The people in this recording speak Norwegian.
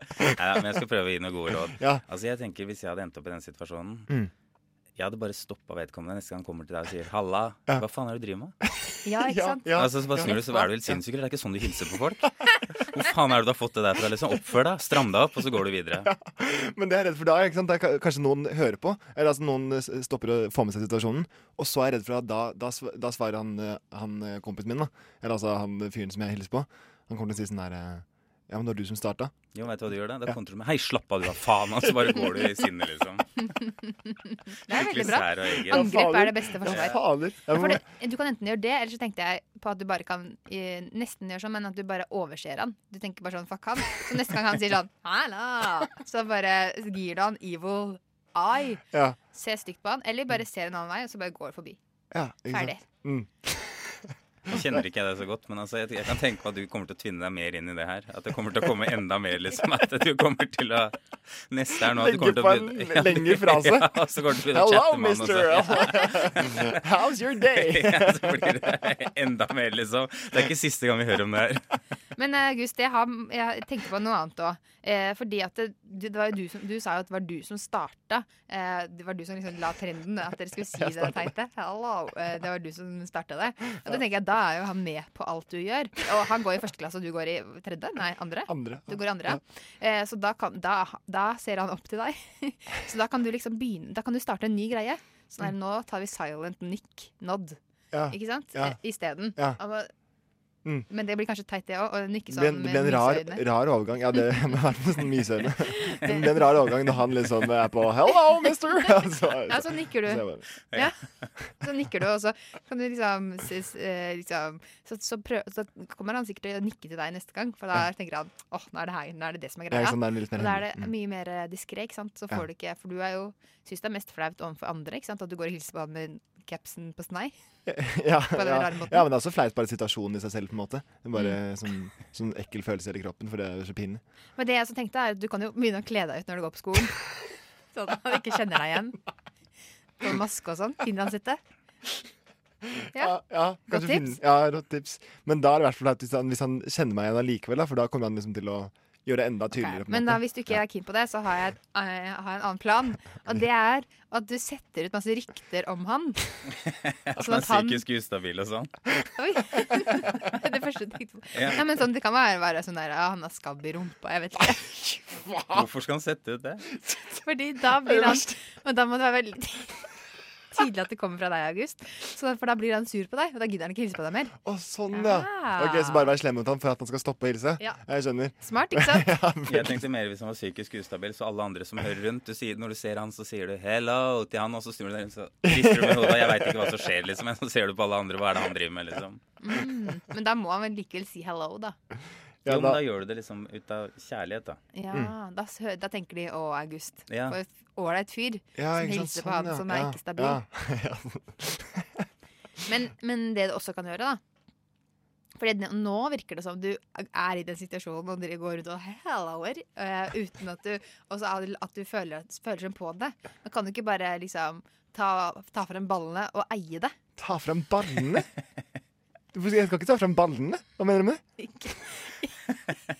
Ja, kanskje det. Nei, men jeg skal prøve å gi noen gode råd. Ja. Altså, jeg tenker Hvis jeg hadde endt opp i den situasjonen Mm. Jeg hadde bare stoppa vedkommende neste gang han kommer til deg og sier 'halla, Ja. hva faen er det du driver med?' Ja, ikke sant? altså, så bare snur du, så er du helt sinnssyk. eller? Det er ikke sånn du hilser på folk. Hvor faen er det du har fått det der fra? Liksom? Oppfør deg, stram deg opp, og så går du videre. Men det er jeg redd for da. Ikke sant? Det er ka- kanskje noen hører på. Eller altså noen eh, s- stopper og får med seg situasjonen. Og så er jeg redd for at da, da, sv- da svarer han, eh, han eh, kompisen min, da. Eller altså han fyren som jeg hilser på. Han kommer til å si sånn der eh, Ja, men det var du som starta. Jo, vet du hva du gjør da? Da Ja. kontrer du med 'hei, slapp av, du, hva faen', og så bare går du i sinne, liksom. Det er veldig Skikkelig bra. sær og egen. Angrep er det beste forsvar. Ja, fader. Ja, Ja, for men- det, du kan enten gjøre det, eller så tenkte jeg på at du bare kan eh, nesten gjøre sånn, men at du bare overser han. Du tenker bare sånn fuck han. Så neste gang han sier sånn halla, så bare gir du han evil eye. Ja. Se stygt på han, eller bare ser en annen vei, og så bare går forbi. ja ikke Ferdig. sant? Mm. Jeg kjenner ikke jeg deg så godt, men altså, jeg, jeg kan tenke meg at du kommer til å tvinne deg mer inn i det her. At det kommer til å komme enda mer, liksom. At du kommer til å Neste er nå at Legge du kommer til på å en begynne- lengre frase. Ja, og så kommer du til å begynne å Hello, chatte med han, og så- mister. How's your day? ja, så blir det enda mer, liksom. Det er ikke siste gang vi hører om det her. Men eh, August, jeg, har, jeg tenkte på noe annet òg. Eh, fordi at det, det var jo du, som, du sa jo at det var du som starta. Eh, det var du som liksom la trenden, at dere skulle si Jeg det startet. teite. Hello. Eh, det var du som starta det. Og da tenker jeg, da er jo han med på alt du gjør. Og han går i første klasse, og du går i tredje? Nei, andre? Andre. Du går i andre. Eh, så da, kan, da, da ser han opp til deg. så da kan du liksom begynne, da kan du starte en ny greie. Sånn her, nå tar vi silent nick, nod. Mm. Ja. Ikke sant? Ja. Eh, Isteden. Ja. Han var- Mm. Men det blir kanskje teit, det òg. Å nikke Det sånn ble en, det ble en med rar, myseøyne. rar overgang. Ja, det må være nesten myseøyne. Det ble en rar overgang når han liksom er på 'hello, mister'. Ja, så, Ja, så nikker du. så jeg bare- Ja. Så nikker du, og så kan du liksom, s- s- eh, liksom så, så, prøv, så kommer han sikkert til å nikke til deg neste gang, for da tenker han åh, nå er det her, nå er det det som Ja, er ikke greia. sant, da er det litt mer og da er hemmelig. Mm. det mye mer eh, diskré, ikke sant. Så Ja. får du ikke For du er jo syns det er mest flaut overfor andre, ikke sant, at du går og hilser på han med capsen på snei. ja, På den ja. rare måten. ja, men det er også flaut bare situasjonen i seg selv, på en måte. Bare Mm. sånn, sånn ekkel følelse i hele kroppen, for det er jo så pinlig. Men det jeg så tenkte, er at du kan jo begynne å kle deg ut når du går på skolen. Sånn at han ikke kjenner deg igjen. Sånn maske og sånn. Finlandshette. Ja. ja Godt Kanskje tips. finne- Ja, rått tips. Men da er det i hvert fall flaut hvis, han- hvis han kjenner meg igjen allikevel, da, for da kommer han liksom til å gjøre det enda tydeligere. på en Men måte. da, hvis du ikke er keen på det, så har jeg, eh, har jeg en annen plan. Og det er at du setter ut masse rykter om han. At Sånn man at er han- psykisk ustabil og sånn. Oi! det første du tenkte på. Ja. Nei, men sånn, det kan være, være sånn der ja, Han har skabb i rumpa, jeg vet ikke. Hvorfor skal han sette ut det? Fordi da Det er blir det han Men da må det være veldig tydelig at det kommer fra deg, August. Så, for da blir han sur på deg, og da gidder han ikke hilse på deg mer. Å, sånn, ja. Ok, Så bare vær slem mot han for at han skal stoppe å hilse? Ah. Ja. Jeg skjønner. Smart, ikke sant? Jeg tenkte mer hvis han var psykisk ustabil, så alle andre som hører rundt du sier, Når du ser han, så sier du 'hello' til han, og så snur du deg rundt, så rister du med hodet. Jeg veit ikke hva som skjer, liksom. Men så ser du på alle andre, hva er det han driver med, liksom. Mm. Men da må han vel likevel si hello, da. Jo, Ja, men da- da gjør du det liksom ut av kjærlighet, da. Ja, Mm. da, s- da tenker de 'Å, August'. Ja. For et ålreit fyr Ja, som ikke sant, hilser på sånn, han ja. som er Ja, ikke stabil. men, men det du også kan gjøre, da Fordi n- nå virker det som du er i den situasjonen og dere går rundt og helloer eh, uten at du, og så er det at du føler, føler seg på det. Men kan du ikke bare liksom ta, ta frem ballene og eie det? Ta fram ballene? Du får- Jeg skal ikke ta fram ballene? Hva mener du med det?